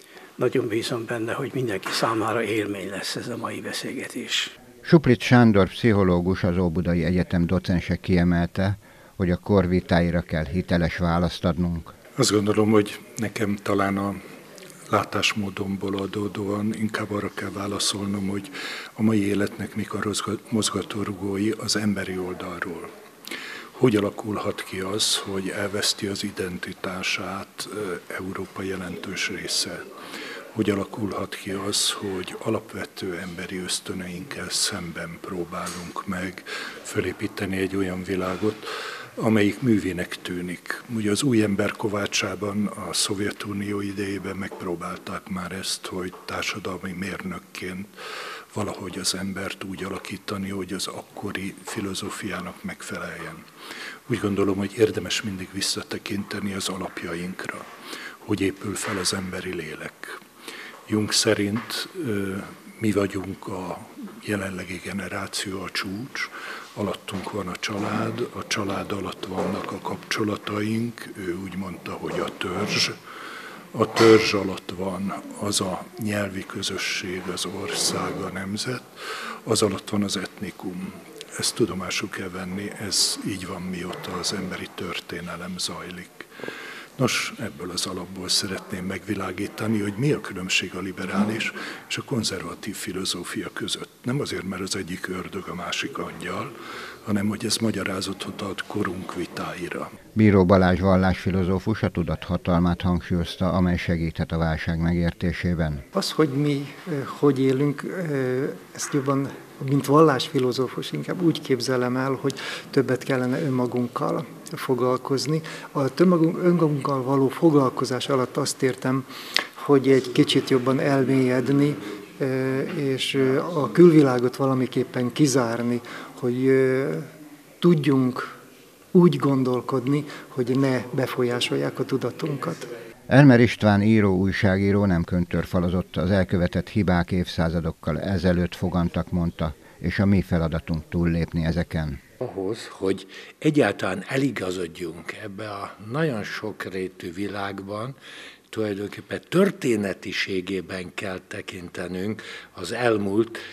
nagyon bízom benne, hogy mindenki számára élmény lesz ez a mai beszélgetés. Suprit Sándor pszichológus, az Óbudai Egyetem docense kiemelte, hogy a korvitáira kell hiteles választ adnunk. Azt gondolom, hogy nekem talán a látásmódomból adódóan inkább arra kell válaszolnom, hogy a mai életnek mik a mozgatórugói az emberi oldalról. Hogy alakulhat ki az, hogy elveszti az identitását Európa jelentős része? Hogy alakulhat ki az, hogy alapvető emberi ösztöneinkkel szemben próbálunk meg fölépíteni egy olyan világot, amelyik művének tűnik. Ugye az új ember kovácsában a Szovjetunió idejében megpróbálták már ezt, hogy társadalmi mérnökként valahogy az embert úgy alakítani, hogy az akkori filozófiának megfeleljen. Úgy gondolom, hogy érdemes mindig visszatekinteni az alapjainkra, hogy épül fel az emberi lélek. Jung szerint mi vagyunk a jelenlegi generáció, a csúcs, alattunk van a család, a család alatt vannak a kapcsolataink, ő úgy mondta, hogy a törzs, a törzs alatt van az a nyelvi közösség, az ország, a nemzet, az alatt van az etnikum. Ezt tudomásul kell venni, ez így van mióta az emberi történelem zajlik. Nos, ebből az alapból szeretném megvilágítani, hogy mi a különbség a liberális és a konzervatív filozófia között. Nem azért, mert az egyik ördög, a másik angyal, hanem hogy ez magyarázatot ad korunk vitáira. Bíró Balázs vallásfilozófus a tudathatalmát hangsúlyozta, amely segíthet a válság megértésében. Az, hogy mi hogy élünk, ezt jobban, mint vallásfilozófus, inkább úgy képzelem el, hogy többet kellene önmagunkkal foglalkozni. A tömagunk, önmagunkkal való foglalkozás alatt azt értem, hogy egy kicsit jobban elmélyedni, és a külvilágot valamiképpen kizárni, hogy tudjunk úgy gondolkodni, hogy ne befolyásolják a tudatunkat. Elmer István író, újságíró nem köntörfalazott, az elkövetett hibák évszázadokkal ezelőtt fogantak, mondta, és a mi feladatunk túllépni ezeken. Ahhoz, hogy egyáltalán eligazodjunk ebbe a nagyon sokrétű világban, tulajdonképpen történetiségében kell tekintenünk az elmúlt